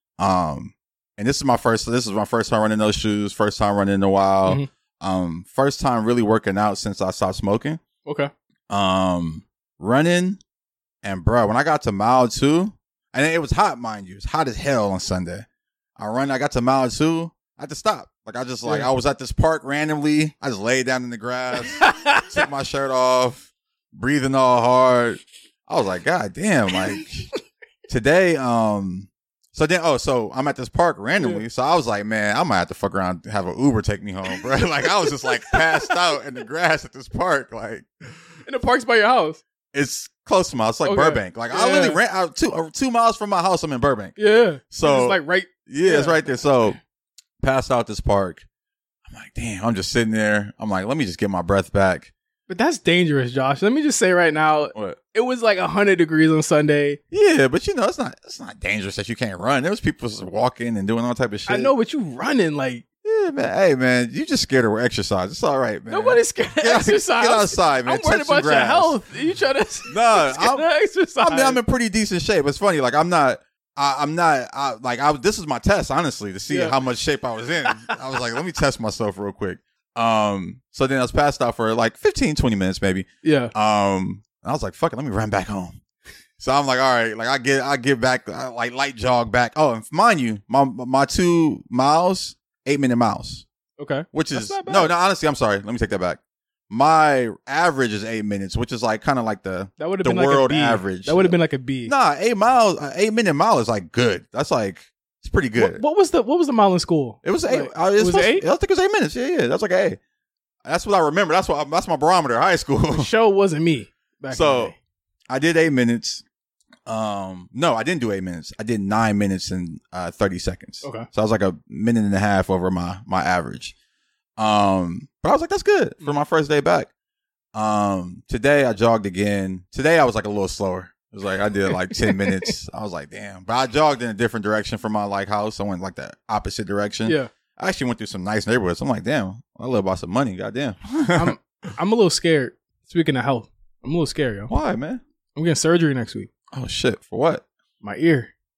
Um, and this is my first. This is my first time running those shoes. First time running in a while. Mhm. Um, first time really working out since I stopped smoking Okay. um running and bro when i got to mile two and it was hot mind you it's hot as hell on sunday i run i got to mile two i had to stop like i just like Yeah. i was at this park randomly i just laid down in the grass took my shirt off breathing all hard i was like god damn like today um so then oh so i'm at this park randomly so i was like man i might have to fuck around and have an uber take me home bro like i was just like passed out in the grass at this park like In the parks by your house. it's close to my house. It's like Okay. Burbank. Like I Yeah. literally ran out two uh, two miles from my house. I'm in Burbank. Yeah. So it's like right. yeah, it's yeah. right there. So passed out this park. I'm like, damn. I'm just sitting there. I'm like, let me just get my breath back. But that's dangerous, Josh. Let me just say right now, What? it was like 100 degrees on Sunday. Yeah, but you know, it's not it's not dangerous that you can't run. There was people just walking and doing all type of shit. I know, but you running like Yeah, Yeah, man. Hey, man, you just scared of exercise. It's all right, man. Nobody's scared of Get out- exercise. Get outside, man. I'm worried Touch some about your grass. health. You try to No, I'm, I'm, exercise. I mean, I'm in pretty decent shape. It's funny. Like, I'm not. I, I'm not. I, like, I was- this is my test, honestly, to see Yeah. how much shape I was in. I was like, let me test myself real quick. Um. So then I was passed out for like 15, 20 minutes, maybe. yeah, Um, and I was like, "Fuck it, let me run back home." So I'm like, "All right, like I get, I get back, I, like light jog back." Oh, and mind you, my my two miles, eight minute miles, okay. which That's is not bad. no, no. Honestly, I'm sorry. Let me take that back. My average is eight minutes, which is like kind of like the That would have the been world like a B. average. That would have been like a B. nah, eight miles, uh, eight minute mile is like good. That's like it's pretty good. What, what was the what was the mile in school? It was eight. Like, I, it was was it supposed- eight? I think it was eight minutes. Yeah, yeah. That's like a. That's what I remember. That's what that's my barometer. High school. The show wasn't me. Back in Oh. So- the day. I did eight minutes. Um, no, I didn't do eight minutes. I did nine minutes and uh, thirty seconds. Okay. so I was like a minute and a half over my my average. Um, but I was like, that's good for Mm. my first day back. Um, today I jogged again. Today I was like a little slower. It was like I did like ten minutes. I was like, damn. But I jogged in a different direction from my like house. I went like the opposite direction. yeah, I actually went through some nice neighborhoods. I'm like, damn, I live by some money. Goddamn. I'm- I'm a little scared. Speaking of health, I'm a little scared, yo. Why, man? I'm getting surgery next week. Oh shit, for what? My ear.